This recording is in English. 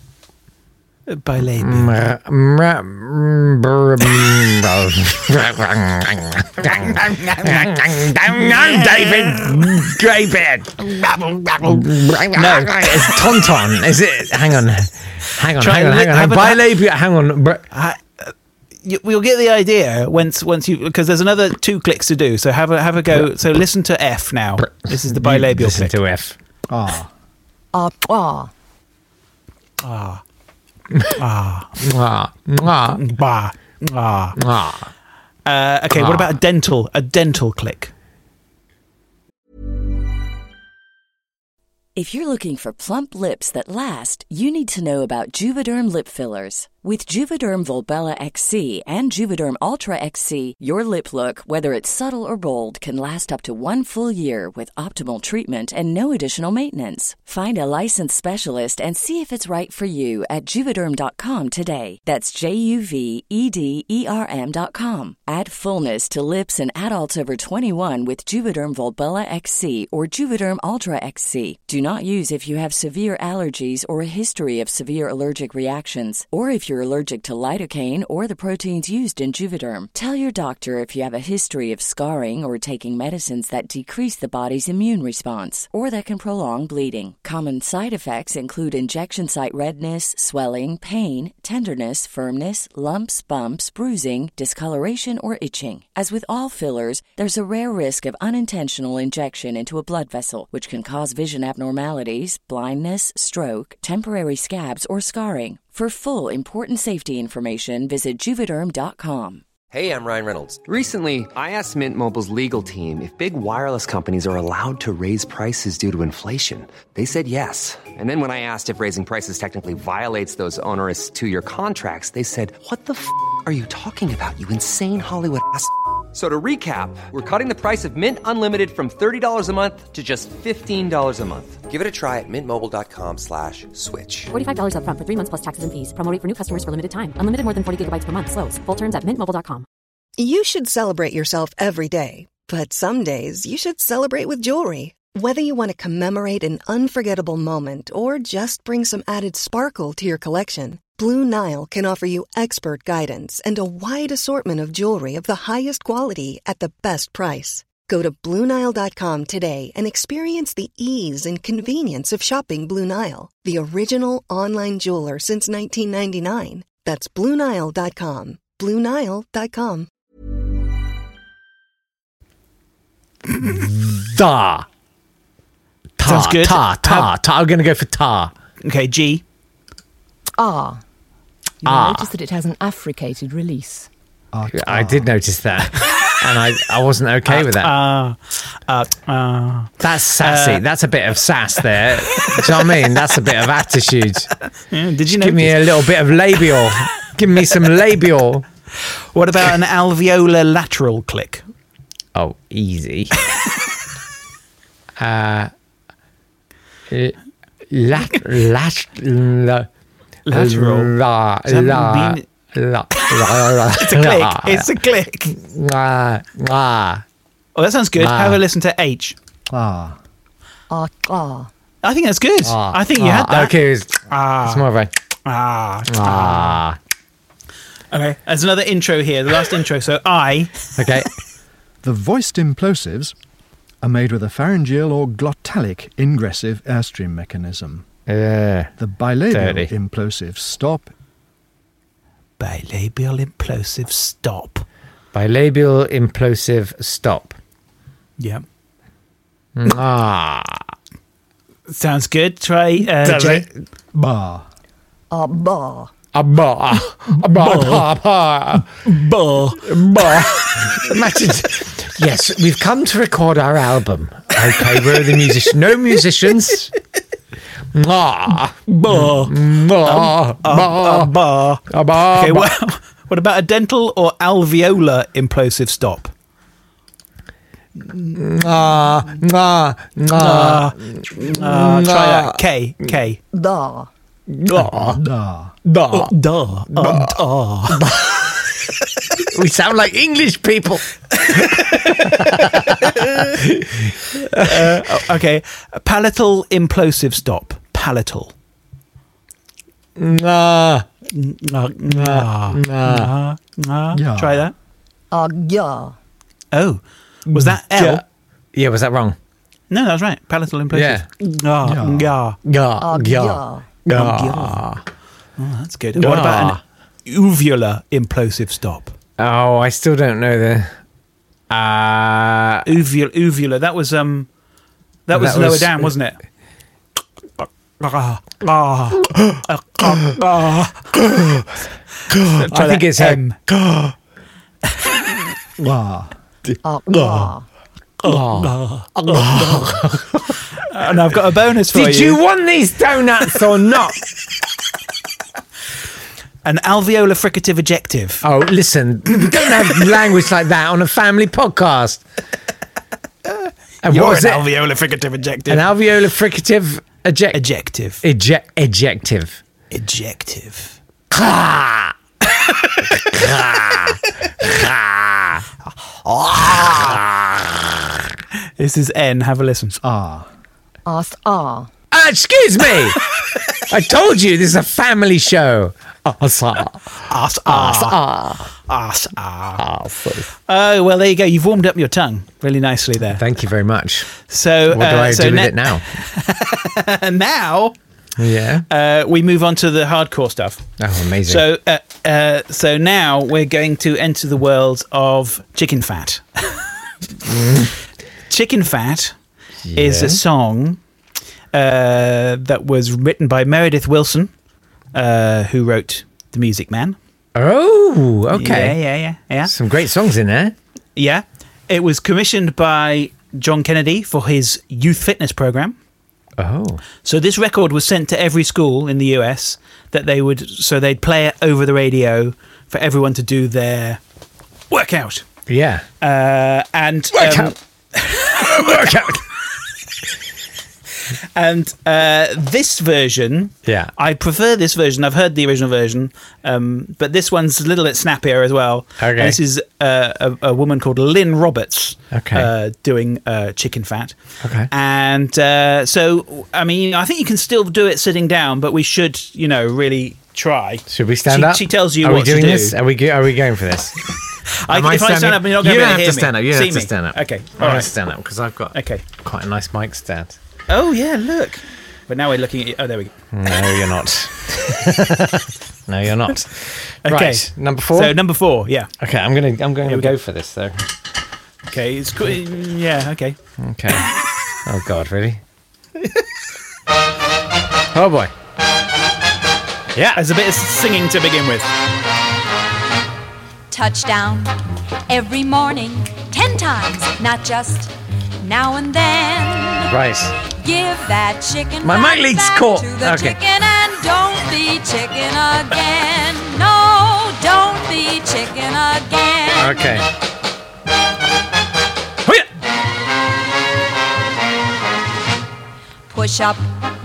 Bilabial. no, David. Grey beard. No, it's tauntaun. Is it? Hang on. Hang on. Try hang on. and Hang li- on. have a- Bilabial. Hang on. br- you, you'll get the idea once once you because there's another two clicks to do. So have a have a go. So listen to F now. This is the bilabial Listen click. to F. Ah, Ah, ah. Ah. Mwah, mwah, Bah. Ah. mwah. Uh, okay. What about a dental? A dental click. If you're looking for plump lips that last, you need to know about Juvederm lip fillers. With Juvederm Volbella XC and Juvederm Ultra XC, your lip look, whether it's subtle or bold, can last up to one full year with optimal treatment and no additional maintenance. Find a licensed specialist and see if it's right for you at juvederm.com today. That's J U V E D E R M.com. Add fullness to lips in adults over 21 with Juvederm Volbella XC or Juvederm Ultra XC. Do not use if you have severe allergies or a history of severe allergic reactions, or if you're allergic to lidocaine or the proteins used in Juvederm. Tell your doctor if you have a history of scarring or taking medicines that decrease the body's immune response or that can prolong bleeding. Common side effects include injection site redness, swelling, pain, tenderness, firmness, lumps, bumps, bruising, discoloration, or itching. As with all fillers, there's a rare risk of unintentional injection into a blood vessel, which can cause vision abnormalities, blindness, stroke, temporary scabs, or scarring. For full important safety information, visit juvederm.com. Hey, I'm Ryan Reynolds. Recently, I asked Mint Mobile's legal team if big wireless companies are allowed to raise prices due to inflation. They said yes. And then when I asked if raising prices technically violates those onerous two year contracts, they said, What the f are you talking about, you insane Hollywood ass? f- So to recap, we're cutting the price of Mint Unlimited from $30 a month to just $15 a month. Give it a try at mintmobile.com slash switch. $45 upfront for three months plus taxes and fees. Promo rate for new customers for limited time. Unlimited more than 40 gigabytes per month. Slows. Full terms at mintmobile.com. You should celebrate yourself every day, but some days you should celebrate with jewelry. Whether you want to commemorate an unforgettable moment or just bring some added sparkle to your collection, Blue Nile can offer you expert guidance and a wide assortment of jewelry of the highest quality at the best price. Go to BlueNile.com today and experience the ease and convenience of shopping Blue Nile, the original online jeweler since 1999. That's BlueNile.com. BlueNile.com. Da. Sounds Ta, good. ta, ta, ta. I'm going to go for ta. Okay. G. Ah. You Ah. will notice that it has an affricated release. I did notice that. And I, I wasn't okay with that. Ah. Uh, uh, That's sassy. That's a bit of sass there. Do you know what I mean? That's a bit of attitude. yeah, did you know? Give me a little bit of labial. Give me some labial. What about an alveolar lateral click? Uh, Oh, easy. L- lat, lat, la, Lateral. La, Does that la, mean- la, la, la, It's a click. It's a click. la, la. Oh, that sounds good. Ah. Have a listen to H. Ah. Ah, ah. I think that's good. Ah, I think you ah, had that. Okay, it's, it's more of a Ah. ah. Okay. There's another intro here. The last intro. So I. Okay, The voiced implosives are made with a pharyngeal or glottalic ingressive airstream mechanism. yeah. The bilabial Dirty. implosives stop. Bilabial implosive stop. Bilabial implosive stop. Yep. Ah, Sounds good. Try. Uh, Jay. Bar. Ah, bah. a bar, a bar, bar, bar, Bull. bar. Imagine. Yes, we've come to record our album. Okay, we're the musicians. No musicians. Ah, Bull. ah, A ah, bar. ah, ah, um, Okay. Well, what about a dental or alveolar implosive stop? ah, ah, ah. Ah. Uh, Ah, try that. K. K. Da. Duh, Da. duh. Duh. Uh, duh. We sound like English people. Uh, Okay. A palatal implosive stop. Palatal. Nah, Nah, nah, nah, nah. Yeah. Uh-huh. Try that. Uh, Ah, yeah. Oh, was that L? Yeah. yeah, was that wrong? No, that was right. Palatal implosive. Yeah. Uh, Yeah. Yeah, Ah, yeah, yeah. yeah. Oh, that's good. What about an uvular implosive stop? Oh, I still don't know the. Uh, Uvula, uvula. That was um, that was That lower was- down, wasn't it? Ah, ah, ah, ah. I think it's M. La. Ah, yeah. And I've got a bonus for Oh. Did you want these donuts or not? An alveolar fricative ejective. oh, listen, we don't have language like that on a family podcast. And You're what was an it? alveolar fricative ejective. An alveolar fricative eject ejective. eject ejective. Ejective. This is N. Have a listen. Ah. Ah, ah. Uh, excuse me. I told you this is a family show. Oh, sorry. Ass, ass, ass, Oh, well, there you go. You've warmed up your tongue really nicely there. Thank you very much. So, What do uh, I so do with ne- it now? And now Yeah. uh, we move on to the hardcore stuff. Oh, amazing. So, uh, uh, so now we're going to enter the world of chicken fat. chicken fat is a Yes. song uh, that was written by Meredith Wilson, uh, who wrote "The Music Man." oh, Yeah, okay. yeah, yeah, yeah. Some great songs in there. Yeah. It was commissioned by John Kennedy for his youth fitness program. Oh. So this record was sent to every school in the US that they would so they'd play it over the radio for everyone to do their workout. Yeah. Uh, and um, Workout. and uh, this version, Yeah. I prefer this version. I've heard the original version, um, but this one's a little bit snappier as well. Okay. And this is uh, a, a woman called Lynn Roberts. Okay. Uh, doing uh, chicken fat. Okay. And uh, so, I mean, I think you can still do it sitting down, but we should, you know, really try. Should we stand she, up? She tells you Are what we doing to this? do. Are we go- are we going for this? I, Am I if I stand standing- up, you're not going You to have hear to me. stand up. You See have to me. stand up. Okay. I All have right. to stand up because I've got Okay. quite a nice mic stand. Oh yeah, look. But now we're looking at you. Oh, there we go. No, you're not. no, you're not. Right, number four. So number four, yeah. okay, I'm gonna I'm going to we go go. for this though. Okay, it's cool. Yeah, okay. Okay. oh God, really? oh boy. Yeah, there's a bit of singing to begin with. touchdown every morning, ten times, not just now and then. Right. Give that chicken My right mic leak's back caught. to the Okay. chicken and don't be chicken again. No, don't be chicken again. Okay. Push push up